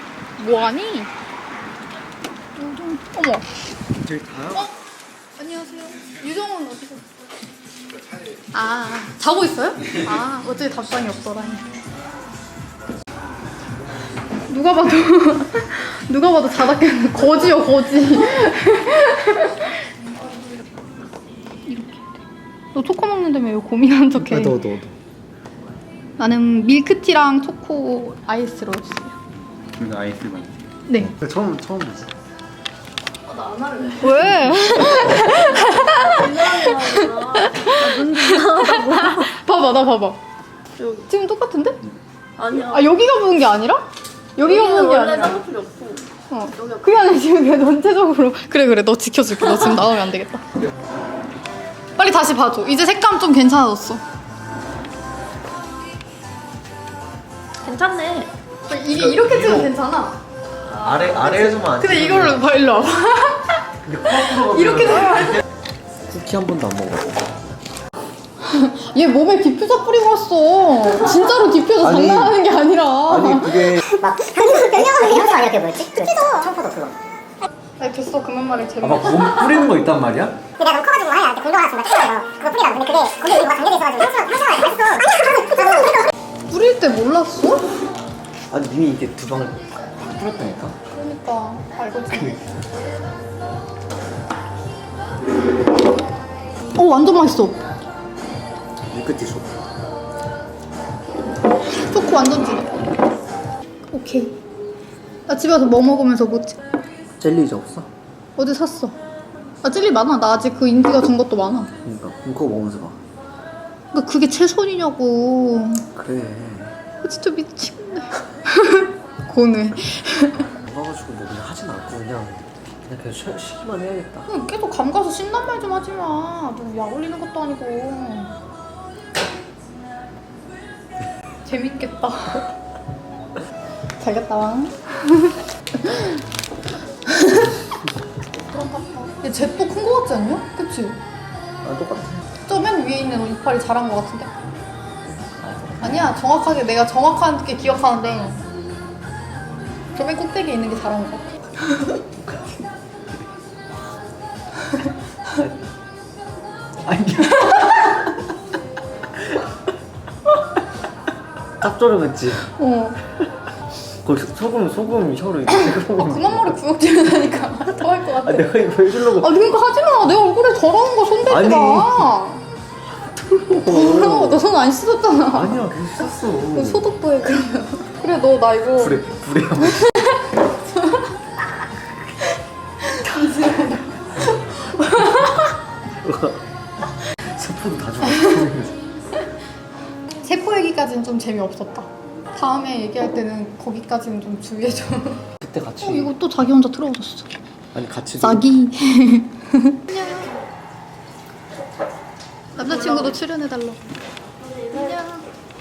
뭐하니? 어머. 저기 가요? 어? 안녕하세요. 유정은 어디서? 아 자고 있어요? 아 어제 답장이 없더라니. 누가 봐도 누가 봐도 자다겠네. 거지요 거지. 이렇게. 너 초코 먹는다며 왜 고민하는 척해? 아, 너, 너, 너. 나는 밀크티랑 초코 아이스로 주세요. 이거 아이스만. 네. 처음 처음 보지. 왜? 봐봐, 나 봐봐. 지금 똑같은데? 아니야. 아 여기가 부은 게 아니라? 여기가 부은 게 원래 아니라? 쌍꺼풀이 없고. 어. 그게 아니라 지금 그냥 전체적으로 그래 그래 너 지켜줄게. 너 지금 나오면 안 되겠다. 빨리 다시 봐줘. 이제 색감 좀 괜찮아졌어. 괜찮네. 이게 이렇게 찍으면 괜찮아. 아래 아래에서만 안 근데 찍으면 이거를 봐 일로 와봐. 근데 이렇게. 쿠키 한 번도 안 먹어. 얘 몸에 디퓨저 뿌리고 왔어. 진짜로 디퓨저 아니. 장난하는 게 아니라. 아니 그게 막 한국 변형하는 향수 아니야 그게 뭐였지? 그 청포도 그거 아 됐어 그만 말해 재밌어. 아막 몸 뿌리는 거 있단 말이야? 근데 내가 너무 커가지고 하야 때 공동 하나 준다 찾아요 그거 뿌리라 근데 그게 거기 뭐가 담겨져 있어가지고 향수가 향수가 맛있어 아니야 뿌릴 때 몰랐어? 아니 님이 이게 두 방울 뿌렸다니까. 그러니까 알고지. 오 어, 완전 맛있어. 밀크티 소. 초코 완전 진해. 오케이. 나 집에 와서 뭐 먹으면서 뭐지? 젤리 이제 없어? 어디 샀어? 아 젤리 많아. 나 아직 그 인디가 준 것도 많아. 그러니까 그럼 그거 먹으면서 봐. 그러니까 그게 최선이냐고. 그래. 아, 진짜 미치겠 네. 고뇌. 먹어가지고 뭐 그냥 하진 않고 그냥 그냥 쉬, 쉬기만 해야겠다. 그냥 계속 감 가서 신난 말 좀 하지 마. 너약 올리는 것도 아니고. 재밌겠다. 잘 갔다 와. 얘 jet도 큰 거 같지 않냐? 그치? 아 똑같아. 저 맨 위에 있는 너 이빨이 자란 거 같은데? 아니야 정확하게 내가 정확하게 기억하는데 저 맨 꼭대기에 있는 게 잘한 거 같아 짭조름했지. 어. 거기 소금 소금 혀로 이렇게 아. 그만 말해 구역질하니까 더 할 것 같아 아 내가 이거 해주려고. 아 그러니까 하지 마 내 얼굴에 더러운 거 손대지 아니. 마 더러워 너손 안 씻었잖아 아니야 계속 썼어. 소독도 해 그러면 그래 너 나 이거 불에 불에. 스프도 다 좋아. 세포 얘기까지는 좀 재미없었다 다음에 얘기할 때는 거기까지는 좀 주의해줘 그때 같이. 어 이거 또 자기 혼자 틀어졌어 아니 같이. 자기 남자친구도 출연해달라고. 안녕.